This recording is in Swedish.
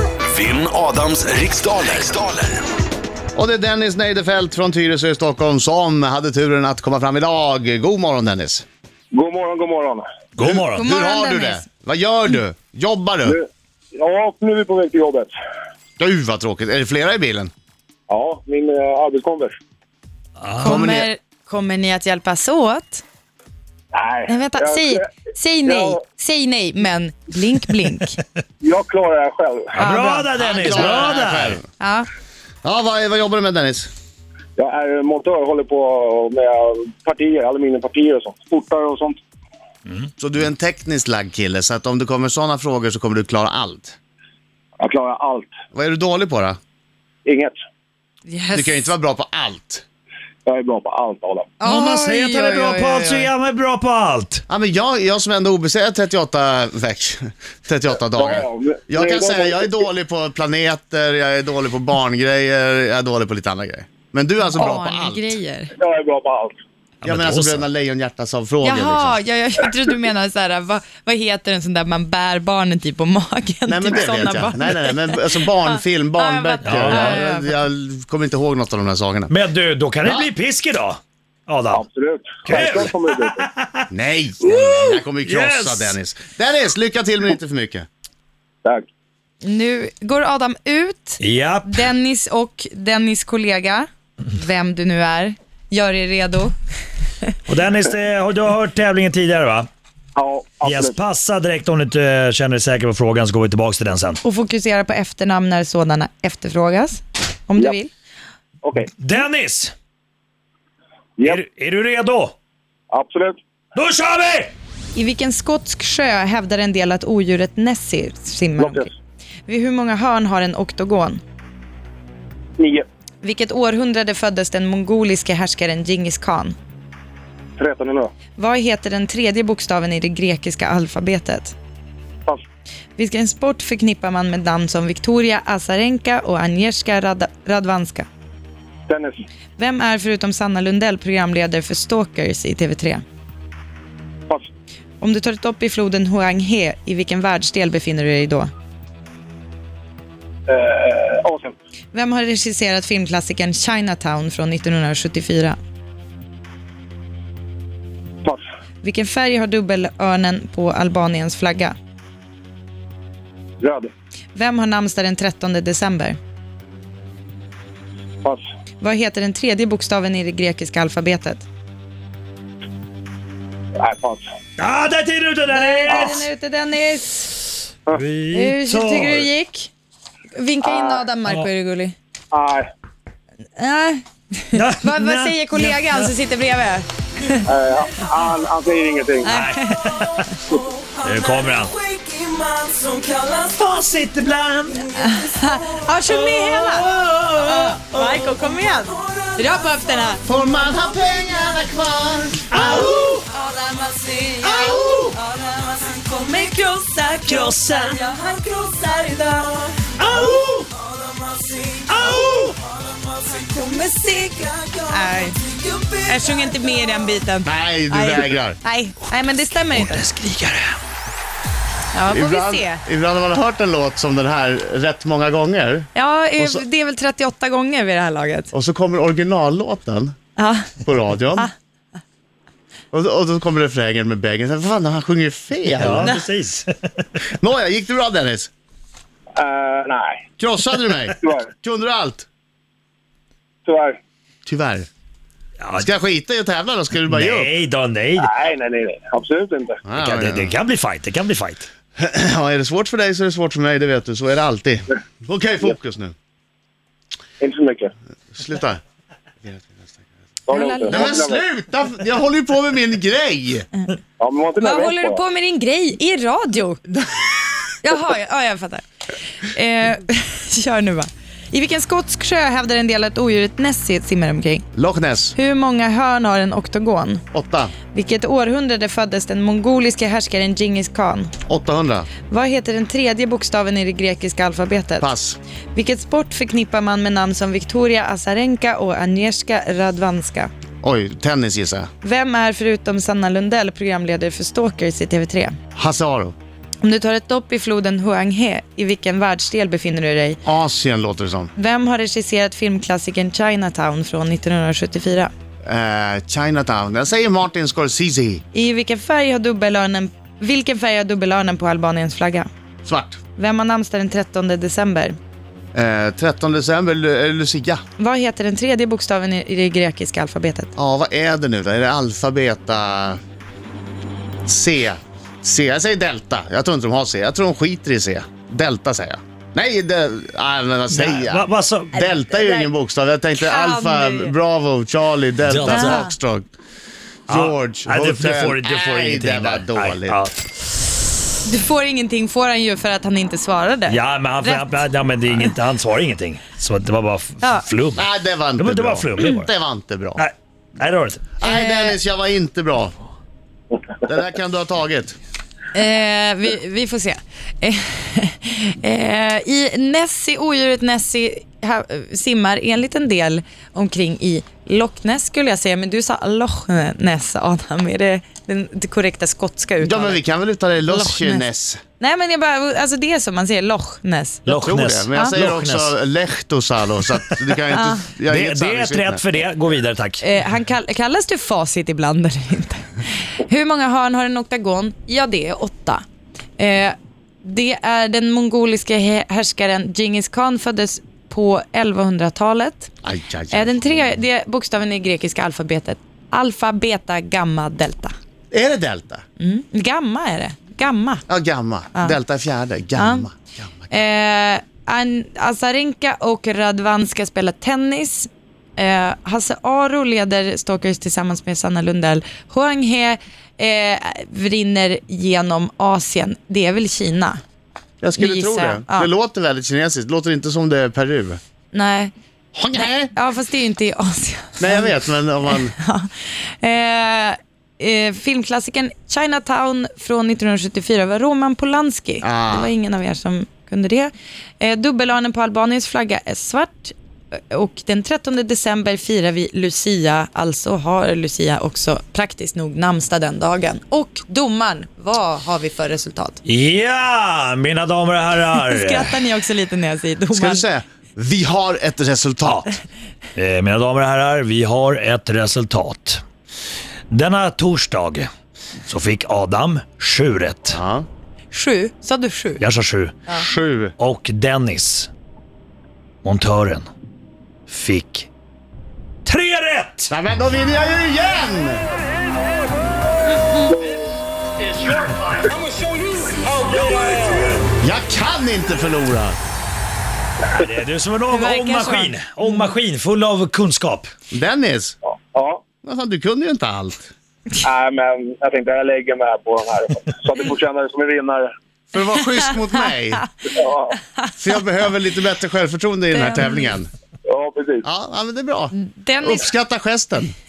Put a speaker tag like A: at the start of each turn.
A: Vinn Adams riksdaler. riksdaler.
B: Och det är Dennis Neidefelt från Tyresö i Stockholm som hade turen att komma fram idag. God morgon Dennis!
C: God morgon, god morgon.
D: God morgon.
E: God morgon,
B: Hur har du det?
E: Dennis.
B: Vad gör du? Jobbar du?
C: Ja, nu är vi på väg till jobbet.
B: Gud vad tråkigt. Är det flera i bilen?
C: Ja, min eh, arbetskompis.
B: Kommer ni-
E: Kommer, kommer ni att hjälpas åt?
C: Nej.
E: Nej, vänta.
C: jag,
E: Säg, säg nej. Säg nej, men blink, blink.
C: Jag klarar det här själv.
E: Ja,
D: Bra där Dennis, bra där!
E: Ja.
B: Ja, vad, vad jobbar du med Dennis?
C: Jag är montör, håller på med partier, aluminiumpartier och sånt. Portar och sånt.
B: Så du är en tekniskt lagd kille, så att om det kommer sådana frågor så kommer du klara allt.
C: Jag klarar allt.
B: Vad är du dålig på då?
C: Inget.
E: Yes.
B: Du kan ju inte vara bra på allt.
C: Jag är bra på allt, Adam.
D: Om man säger att han är
E: Oj, oj,
D: bra på
E: oj,
D: allt så
E: oj.
D: är han bra på allt.
B: Ja, men jag, jag som ändå är obesegrad 38 veck, 38 dagar.
C: men-
B: Jag kan
C: men-
B: säga jag är dålig på planeter, jag är dålig på barngrejer, jag är dålig på lite andra grejer. Men du är alltså bra på allt?
E: Barngrejer.
C: Jag är bra på allt.
B: Ja, men
D: då
B: alltså
D: så.
B: Bröderna Lejonhjärtas av frågor liksom.
E: Jaha, ja, ja, jag trodde du menade så här, vad, vad heter en sån där man bär barnen typ på magen?
B: Nej men
E: typ
B: det vet
E: såna
B: jag.
E: barn.
B: Nej, nej, nej, men alltså barnfilm,
E: Ja, jag
B: barnböcker.
E: fattar. Ja, ja,
B: jag, jag kommer inte ihåg något av de där sakerna.
D: Men du, då kan det bli pisk idag. Adam.
C: Absolut. Självklart kommer det bli så.
B: Nej, nej, nej, jag kommer ju krossa
D: Yes!
B: Dennis. Dennis, lycka till men inte för mycket.
C: Tack.
E: Nu går Adam ut.
D: Japp.
E: Dennis och Dennis kollega, vem du nu är, gör er redo.
D: Och Dennis, eh, har- du har hört tävlingen tidigare va?
C: Ja, absolut.
D: Yes, passa direkt om du inte eh, känner dig säker på frågan så går vi tillbaka till den sen.
E: Och fokusera på efternamn när sådana efterfrågas, om du
C: Ja.
E: vill.
C: Okej.
D: Dennis!
C: Japp,
D: Är, du- är du redo?
C: Absolut.
D: Då kör vi!
E: I vilken skotsk sjö hävdar en del att odjuret Nessie simmar
C: Locket.
E: omkring? Vid hur många hörn har en oktogon?
C: Nio.
E: Vilket århundrade föddes den mongoliske härskaren Djingis khan?
C: 13 nu.
E: Vad heter den tredje bokstaven i det grekiska alfabetet?
C: Pass.
E: Vilken sport förknippar man med namn som Victoria Azarenka och Agnieszka Rad- Radwanska?
C: Dennis.
E: Vem är förutom Sanna Lundell programledare för Stalkers i TV3?
C: Pass.
E: Om du tar ett dopp i floden Huanghe, i vilken världsdel befinner du dig då?
C: Eh, Asien.
E: Vem har regisserat filmklassikern Chinatown från 1974?
C: Pass.
E: Vilken färg har dubbelörnen på Albaniens flagga?
C: Röd.
E: Vem har namnsdag den 13 december?
C: Pass.
E: Vad heter den tredje bokstaven i det grekiska alfabetet?
C: Nej, pass.
D: Ah, där är tiden ute Dennis!
E: Den är ute Dennis!
D: Vi
E: Eh, Hur tycker du det
D: tar... Ah,
E: gick? Vinka in Adam Marko, är du gullig?
C: Nej.
E: Nej.
D: Ja,
E: Vad, vad
D: nej.
E: säger kollegan som sitter bredvid?
C: Eh, han, han säger ingenting.
D: Nu kommer han. Facit ibland.
E: Ja, kör med
D: Ah,
E: hela! Marko, Ah, kom igen! Dra på höfterna!
B: Får man ha pengarna kvar?
D: Krossa.
E: Nej. Jag sjunger inte med i den biten.
B: Nej, du vägrar.
E: Nej, nej men det stämmer inte.
D: Skrikare.
E: Ja, får
B: Ibland,
E: vi se.
B: ibland har man hört en låt som den här rätt många gånger
E: Ja, eh,
B: så-
E: det är väl 38 gånger vid det här laget.
B: och så kommer originallåten
E: Ja.
B: på radion.
E: Ah.
B: Och, och då kommer refrängen med bägge. Vad fan, han sjunger ju fel.
D: Ja, precis.
B: Nåja, gick det bra Dennis?
C: Eh, nej,
B: Krossade du mig?
C: tyvärr.
B: Kunde du allt?
C: Tyvärr.
B: Tyvärr.
D: Ja,
B: Ska jag skita i att tävla då? Ska du bara ge upp?
D: nej då, nej.
C: Nej, nej, nej. nej. Absolut inte.
B: Ah,
D: Ja, det,
B: ja.
D: det kan bli fight, det kan bli fight.
B: Ja, är det svårt för dig så är det svårt för mig, det vet du. Så är det alltid. Okej, fokus nu.
C: Inte så mycket.
B: Sluta.
C: Ta det lugnt.
B: Nej men sluta! Jag håller ju på med min grej!
D: Mm.
C: Ja, men var inte
E: Vad
C: nervös
E: håller du
C: bara.
E: på med din grej i radio? Jaha, ja, ja jag fattar. Eh, kör nu va. I vilken skotsk sjö hävdar en del att odjuret Nessie simmar omkring?
B: Loch Ness,
E: Hur många hörn har en oktogon?
B: 8.
E: Vilket århundrade föddes den mongoliske härskaren Djingis khan?
B: 800.
E: Vad heter den tredje bokstaven i det grekiska alfabetet?
B: Pass.
E: Vilket sport förknippar man med namn som Victoria Azarenka och Agnieszka Radwanska?
B: Oj, tennis gissar jag.
E: Vem är förutom Sanna Lundell programledare för Stalkers i TV3?
B: Hasse Aro.
E: Om du tar ett dopp i floden Huanghe, i vilken världsdel befinner du dig?
B: Asien låter det som.
E: Vem har regisserat filmklassikern Chinatown från 1974?
B: Eh, Chinatown. Jag säger Martin Scorsese.
E: I vilken färg har dubbelörnen, vilken färg har dubbelörnen på Albaniens flagga?
B: Svart.
E: Vem har namnsdag den 13 december?
B: Eh, 13 december, Lu- eh, Lucia.
E: Vad heter den tredje bokstaven i i det grekiska alfabetet?
B: Ja, vad är det nu då? Är det alfabeta... C. C. Jag säger delta. Jag tror inte de har C. Jag tror de skiter i C. Delta säger jag. Nej, de... Nej, men vad säger
D: Va,
B: jag?
D: va, så,
E: Äh,
B: Delta är ju
E: Nej.
B: ingen bokstav. Jag tänkte
E: Kan
B: alfa,
E: du?
B: bravo, Charlie, delta,
D: Delta.
B: Foxtrot. George,
D: nej, det, det
B: Hotel.
D: får, det får
B: Nej,
D: ingenting
B: det var
D: där.
B: dåligt.
D: Nej, ja.
E: Du får ingenting får han ju för att han inte svarade.
D: Ja, men han,
E: Rätt.
D: han, ja, men det är inget, han svarar ingenting. Så det var bara f-
E: Ja.
D: flum.
B: Nej, det var inte
D: Det var- det
B: bra.
D: var flummigt bara.
B: Det var inte bra.
D: Nej, nej det var det inte.
E: Eh.
B: Nej, Dennis, jag var inte bra. Det där kan du ha tagit.
E: Eh, vi, vi får se. Eh, eh, I Nessie, odjuret Nessie ha, simmar enligt en del omkring i Loch Ness skulle jag säga, men du sa Loch Ness Adam. Är det den, det korrekta skotska uttalet?
B: Ja, men vi kan väl uttala det Loch
E: Loch Ness.
B: Ness.
E: Nej men jag bara, alltså det är som man säger, Loch Ness.
D: Loch
B: tror
D: Ness.
B: det, men jag
D: Ja.
B: säger
D: Loch Ness.
B: också Lehtosalo så att du kan ju inte... Jag är inget
D: Det, det är ett
B: sanningsvittne.
D: rätt för det. Gå vidare tack.
E: Eh, han kall, kallas du facit ibland eller inte? Hur många hörn har en oktagon? Ja, det är åtta. Eh, det är den mongoliska hä- härskaren Djingis khan föddes på 1100-talet.
B: Aj, aj, aj.
E: Eh, den tredje bokstaven i grekiska alfabetet. Alfa, beta, gamma, delta.
B: Är det delta?
E: Mm. Gamma är det. Gamma.
B: Ja, gamma. Delta är fjärde. Gamma. gamma.
E: Eh, An- Azarenka och Radvan ska spela tennis. Eh, Hasse Aro leder Stalkers tillsammans med Sanna Lundell. Huang He eh, rinner genom Asien. Det är väl Kina?
B: Jag skulle
E: gissar
B: tro
E: jag.
B: det.
E: Ja.
B: Det låter väldigt kinesiskt. Det låter inte som det är Peru.
E: Nej.
B: Nej,
E: Ja, fast det är ju inte i Asien.
B: Nej jag vet, men om man...
E: Eh, eh, filmklassikern Chinatown från 1974 var Roman Polanski.
B: Ah.
E: Det var ingen av er som kunde det. Eh, dubbelörnen på Albaniens flagga är svart. Eh, Och den 13 december firar vi Lucia, alltså har Lucia också praktiskt nog namnsdag den dagen. Och domaren, vad har vi för resultat?
D: Ja, mina damer och herrar.
E: Skrattar ni också lite när jag säger domaren?
B: Eh. Ska du säga? Vi har ett resultat.
D: Eh, Mina damer och herrar, vi har ett resultat. Denna torsdag så fick Adam sju rätt.
B: Ja.
E: Sju, sa du sju?
D: Jag sa sju.
B: Sju.
D: Och Dennis, montören, fick tre rätt!
B: Nej, men då vinner jag ju igen! Jag kan inte förlora.
D: Det är du som en ång-
E: Det verkar Mm.
D: ångmaskin. Ångmaskin full av kunskap.
B: Dennis,
C: Ja.
B: alltså, du kunde ju inte allt.
C: Nej, men jag tänkte jag lägger mig här på den här. Så att du får känna dig som en vinnare.
B: För att vara schysst mot mig.
C: Ja,
B: För jag behöver lite bättre självförtroende i den här tävlingen.
C: ja precis.
B: Ja, ja, men det är bra.
E: Dennis,
B: Uppskatta gesten.